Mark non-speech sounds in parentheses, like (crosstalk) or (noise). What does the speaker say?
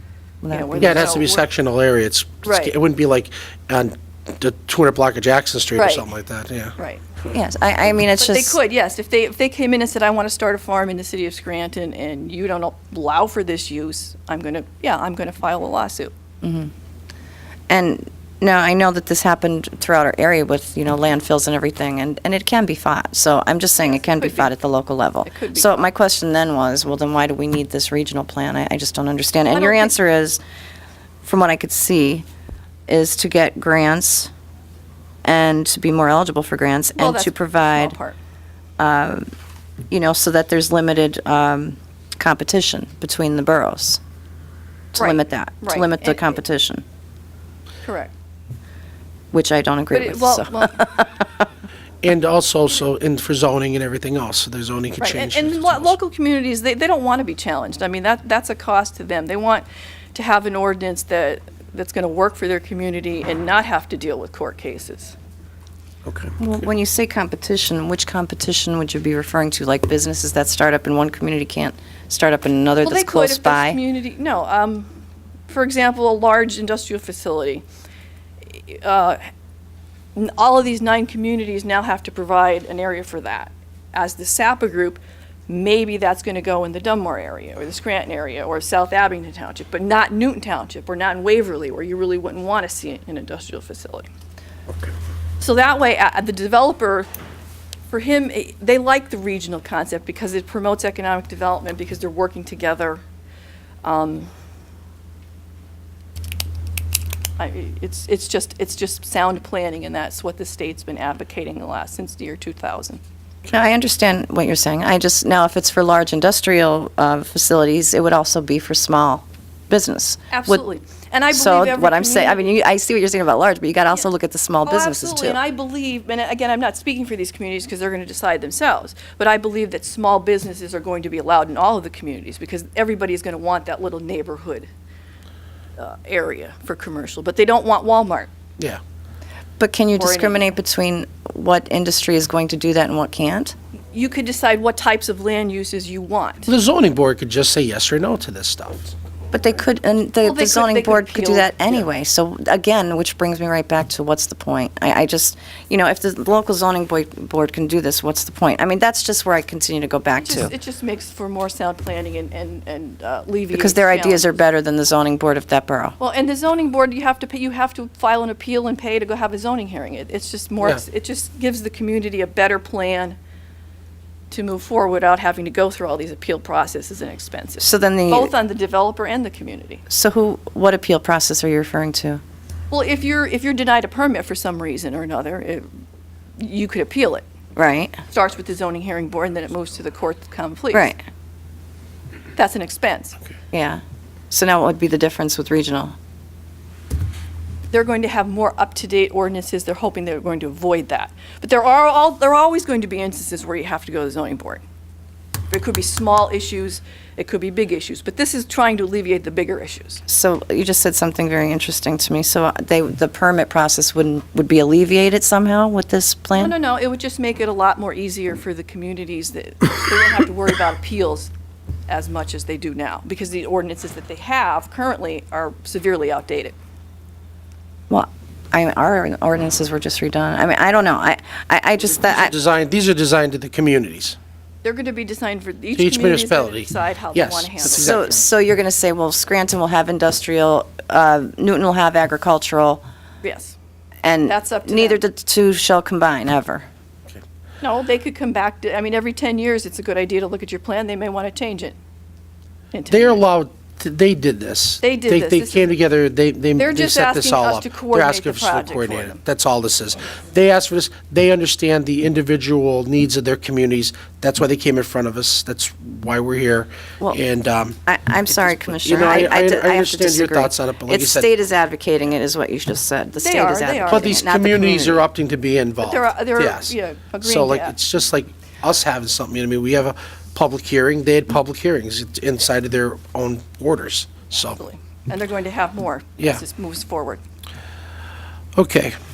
Would that Yeah, be- we're Yeah, it has to be So- sectional area. It's, Right. it wouldn't be like on the 200 block of Jackson Street or Right. something like that, yeah. Right. Yes, I, I mean, it's But they just, could, yes. If they, if they came in and said, I want to start a farm in the city of Scranton and you don't allow for this use, I'm going to, yeah, I'm going to file a lawsuit. and now I know that this happened throughout our area with, you know, landfills and everything, and, and it can be fought. So I'm just saying it can be could be. fought at the local level. It could be. So my question then was, well, then why do we need this regional plan? I, I just don't understand. And don't your think- answer is, from what I could see, is to get grants and to be more eligible for grants Well, and that's to a small provide part. you know, so that there's limited um, competition between the boroughs, to Right, limit that, to right. limit the And- competition, Correct. which I don't But agree it, with, well, so. (laughs) well, And also, so, and for zoning and everything else, so the zoning could Right, and, change. and lo- local communities, they, they don't want to be challenged. I mean, that, that's a cost to them. They want to have an ordinance that, that's going to work for their community and not have to deal with court cases. Okay. Well, When you say competition, which competition would you be referring to? Like businesses that start up in one community can't start up in another Well, they that's could close if there's by? community, no, um, for example, a large industrial facility. Uh, n- All of these nine communities now have to provide an area for that. As the SAPA group, maybe that's going to go in the Dunmore area, or the Scranton area, or South Abington Township, but not Newton Township, or not in Waverly, where you really wouldn't want to see an industrial facility. So that way, uh, the developer, for him, eh, they like the regional concept because it promotes economic development because they're working together. Um, I- It's, it's just, it's just sound planning, and that's what the state's been advocating the last, since the year 2000. No, I understand what you're saying. I just, now if it's for large industrial uh, facilities, it would also be for small business. Would- Absolutely. And I believe every So what I'm saying, I mean, community- you- I see what you're saying about large, but you got to also Yeah. look at the small Oh, businesses absolutely. too. And I believe, and again, I'm not speaking for these communities because they're going to decide themselves, but I believe that small businesses are going to be allowed in all of the communities because everybody is going to want that little neighborhood uh, area for commercial, but they don't want Walmart. Yeah. But can you any- discriminate between what industry is going to do that and what can't? You could decide what types of land uses you want. The zoning board could just say yes or no to this stuff. But they could, and the Well, the they could- zoning they could board could do appeal, that yeah. anyway. So again, which brings me right back to what's the point? I, I just, you know, if the local zoning boi- board can do this, what's the point? I mean, that's just where I continue to go back It just, to. it just makes for more sound planning and, and, and uh, alleviates. Because their ideas are challenges. better than the zoning board of that borough. Well, and the zoning board, you have to pay, you have to file an appeal and pay to go have a zoning hearing. It, it's just more, Yeah. it just gives the community a better plan to move forward without having to go through all these appeal processes and expenses. So then the- Both on the developer and the community. So who, what appeal process are you referring to? Well, if you're, if you're denied a permit for some reason or another, it, you could appeal it. Right, Starts with the zoning hearing board and then it moves to the court of common pleas. right, That's an expense. yeah. So now what would be the difference with regional? they're going to have more up-to-date ordinances. They're hoping they're going to avoid that. But there are all, there are always going to be instances where you have to go to the zoning board. It could be small issues, it could be big issues, but this is trying to alleviate the bigger issues. So you just said something very interesting to me. So uh, they, the permit process wouldn't, would be alleviated somehow with this No, plan? no, no, it would just make it a lot more easier for the communities that they don't have to worry about appeals as much as they do now, because the ordinances that they have currently are severely outdated. Well, I, our ordinances were just redone. I mean, I don't know. I, I, I just, that, I- Designed, these are designed to the communities. They're going to be designed for each community Each is going to municipality. decide how they Yes, want to handle that's it. so, so you're going to say, well, Scranton will have industrial, uh, Newton will have agricultural, Yes. and That's up to neither the them. two shall combine ever. No, they could come back to, I mean, every 10 years, it's a good idea to look at your plan. They may want to change it. in 10 They're years. allowed, to- they did this. They did this. They This is- came together, they, they They're they just set this asking all us up. to They're coordinate asking the us project to for coordinate them. it. That's all this is. They asked for this, they understand the individual needs of their communities. That's why they came in front of us, that's why we're here. Well, And, um, I, I'm sorry, Commissioner. I- I- di- I have to understand your disagree. thoughts on it, but like you It's said- state is advocating it, is what you just said. The state are, is they advocating are. But But these it, not the communities are community. opting to be involved. they're- they're, Yes. yeah, agreeing So to like, that. it's just like us having something, you know, what I mean, we have a public hearing, they had public hearings It's inside of their own orders, so. Absolutely. And they're going to have more Yeah. as this moves forward. Okay.